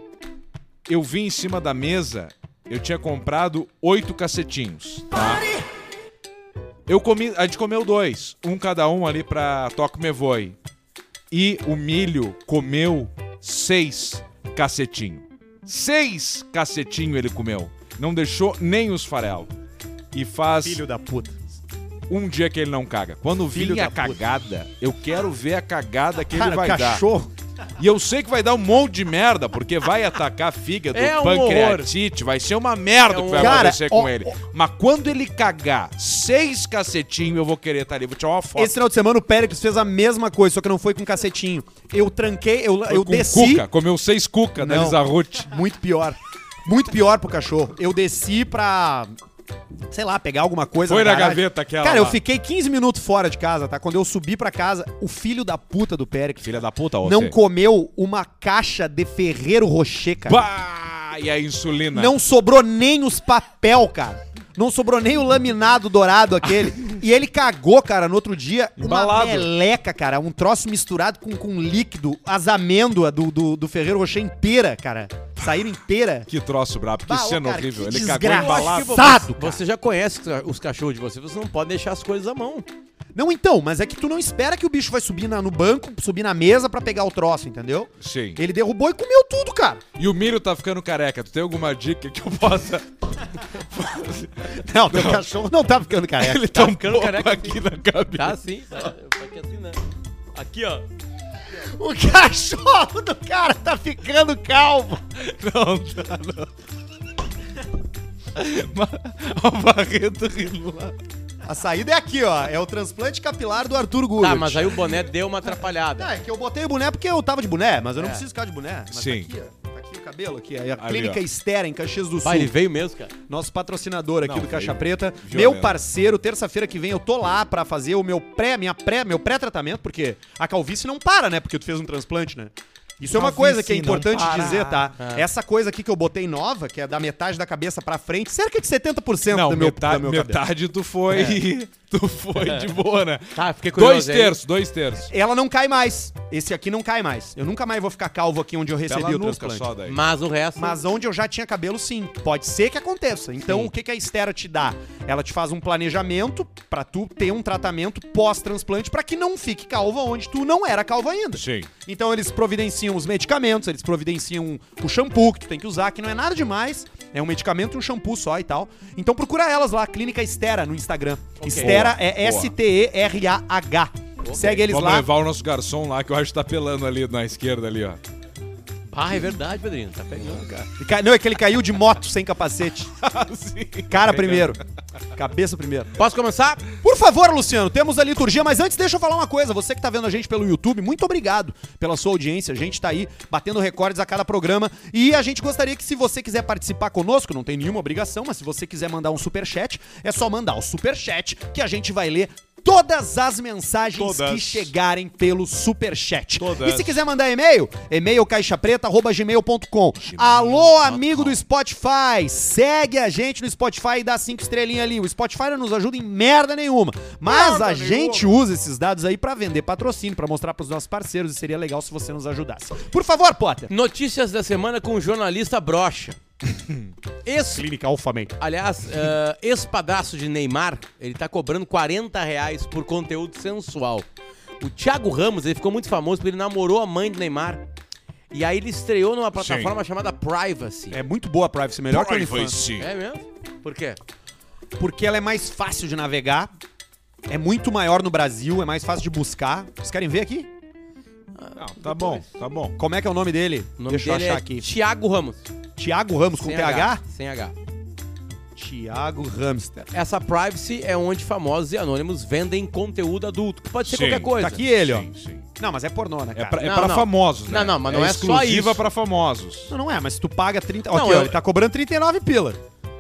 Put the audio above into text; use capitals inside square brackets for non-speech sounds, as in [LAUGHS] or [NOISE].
eu vi em cima da mesa, eu tinha comprado oito cacetinhos. Tá? Eu comi, a gente comeu dois, um cada um ali pra Toco Me Voe. E o milho comeu seis cacetinho. Seis cacetinho ele comeu. Não deixou nem os farelo. E faz Filho da puta. um dia que ele não caga. Quando vir da a cagada, eu quero ver a cagada que ele Cara, vai cachorro. dar. E eu sei que vai dar um monte de merda, porque vai atacar fígado, É um pancreatite, vai ser uma merda É o que um vai horror. acontecer Cara, com ó, ele. ó. Mas quando ele cagar seis cacetinho, eu vou querer estar ali. Vou tirar uma foto. Esse final de semana o Péricles fez a mesma coisa, só que não foi com cacetinho. Eu tranquei, eu, Foi eu com desci. Cuca, comeu seis cuca da Não. Elisa Ruth. Muito pior. Muito pior pro cachorro. Eu desci pra. Sei lá, pegar alguma coisa. Foi na garagem. gaveta aquela Cara, eu lá. fiquei 15 minutos fora de casa, tá? Quando eu subi pra casa, o filho da puta do Péricles Filha da puta, você. não comeu uma caixa de Ferreiro Rocher, cara. Bah! E a insulina. Não sobrou nem os papel, cara. Não sobrou nem o laminado dourado aquele. e ele cagou, cara, no outro dia. Embalado. Uma meleca, cara. Um troço misturado com, com líquido. As amêndoas do, do, do Ferreiro Rocher inteira, cara. Saíram inteira. Que troço brabo, que Bah, ô, cena cara, horrível. que Ele desgraça. cagou embalado. Embalado, cara. Você já conhece os ca- os cachorros de vocês, vocês não podem deixar as coisas à mão. Não, então, mas é que tu não espera que o bicho vai subir na- no banco, subir na mesa pra pegar o troço, entendeu? Sim. Ele derrubou e comeu tudo, cara. E o milho tá ficando careca. Tu tem alguma dica que eu possa? [LAUGHS] Não, teu cachorro não tá ficando [LAUGHS] careca. Ele tá, um ficando Tá, pouco [LAUGHS] careca, aqui na cabeça. é Tá assim, tá, Só que assim, né? Aqui, ó. O cachorro do cara tá ficando calvo. Não, tá, não. Olha o Barreto rindo lá. A saída é aqui, ó. É o transplante capilar do Arthur Gullit. Tá, mas aí o boné deu uma atrapalhada. Ah, é que eu botei o boné porque eu tava de boné, mas eu não É. preciso ficar de boné. Mas Sim. Tá aqui, ó. Tá aqui o cabelo aqui. É a Ali, Clínica ó. Estera, em Caxias do Sul. Pai, ele veio mesmo, cara. Nosso patrocinador aqui Não, do Caixa foi Preta. violento. Meu parceiro, terça-feira que vem eu tô lá pra fazer o meu pré, minha pré, meu pré-tratamento, porque a calvície não para, né? Porque tu fez um transplante, né? Isso é uma Calvície coisa que é não importante para. dizer, tá? É. Essa coisa aqui que eu botei nova, que é da metade da cabeça pra frente, cerca de 70% Não, do meu, metade, do meu cabelo. metade tu foi. [LAUGHS] Tu foi de boa, né? Tá, fiquei É. curioso. Dois aí. terços, dois terços. Ela não cai mais. Esse aqui não cai mais. Eu nunca mais vou ficar calvo aqui onde eu recebi Pela o nuca transplante. só daí. é Mas o resto. Mas onde eu já tinha cabelo, sim. Pode ser que aconteça. Então, Sim. o que, que a Estera te dá? Ela te faz um planejamento pra tu ter um tratamento pós-transplante pra que não fique calvo onde tu não era calvo ainda. Sim. Então, eles providenciam os medicamentos, eles providenciam o shampoo que tu tem que usar, que não é nada demais. É um medicamento e um shampoo só e tal. Então, procura elas lá, Clínica Estera, no Instagram. Estera é Boa. S-T-E-R-A-H. Segue eles Vamos lá. levar o nosso garçom lá, que eu acho que tá pelando ali na esquerda ali, ó. Ah, é verdade, Pedrinho. Tá pegando, cara. E cai- Não, é que ele caiu de moto sem capacete. Cara primeiro. Cabeça primeiro. Posso começar? Por favor, Luciano, temos a liturgia, mas antes deixa eu falar uma coisa. Você que tá vendo a gente pelo YouTube, muito obrigado pela sua audiência. A gente tá aí batendo recordes a cada programa e a gente gostaria que se você quiser participar conosco, não tem nenhuma obrigação, mas se você quiser mandar um superchat, é só mandar o superchat que a gente vai ler todas as mensagens Todas. que chegarem pelo superchat. Todas. E se quiser mandar e-mail, e-mail caixapreta@gmail.com. Alô, amigo do Spotify, segue a gente no Spotify e dá cinco estrelinhas ali. O Spotify não nos ajuda em merda nenhuma, mas a gente usa esses dados aí pra vender patrocínio, pra mostrar pros nossos parceiros e seria legal se você nos ajudasse. Por favor, Potter. Notícias da semana com o jornalista Brocha. Ex, Clínica Alfamento. aliás, eh, ex-padraço de Neymar, ele tá cobrando 40 reais por conteúdo sensual. O Thiago Ramos, ele ficou muito famoso porque ele namorou a mãe de Neymar. E aí ele estreou numa plataforma chamada Privacy. É muito boa a Privacy, melhor que o OnlyFans. Privacy. É mesmo? Por quê? Porque ela é mais fácil de navegar, é muito maior no Brasil, é mais fácil de buscar. Vocês querem ver aqui? Tá bom, tá bom. Como é que é o nome dele? O nome dele é Thiago Ramos. Tiago Ramos com sem TH? Sem H. Tiago Hamster. Essa privacy é onde famosos e anônimos vendem conteúdo adulto, que pode ser Sim, qualquer coisa. Tá aqui ele, ó. Sim, sim. Não, mas é pornô, né, É cara? pra, é Não, pra não. famosos, né? Não, não, mas não é só exclusiva isso. pra famosos. Não, não é, mas se tu paga 30... Não, aqui, ó, eu- ele tá cobrando 39 pila.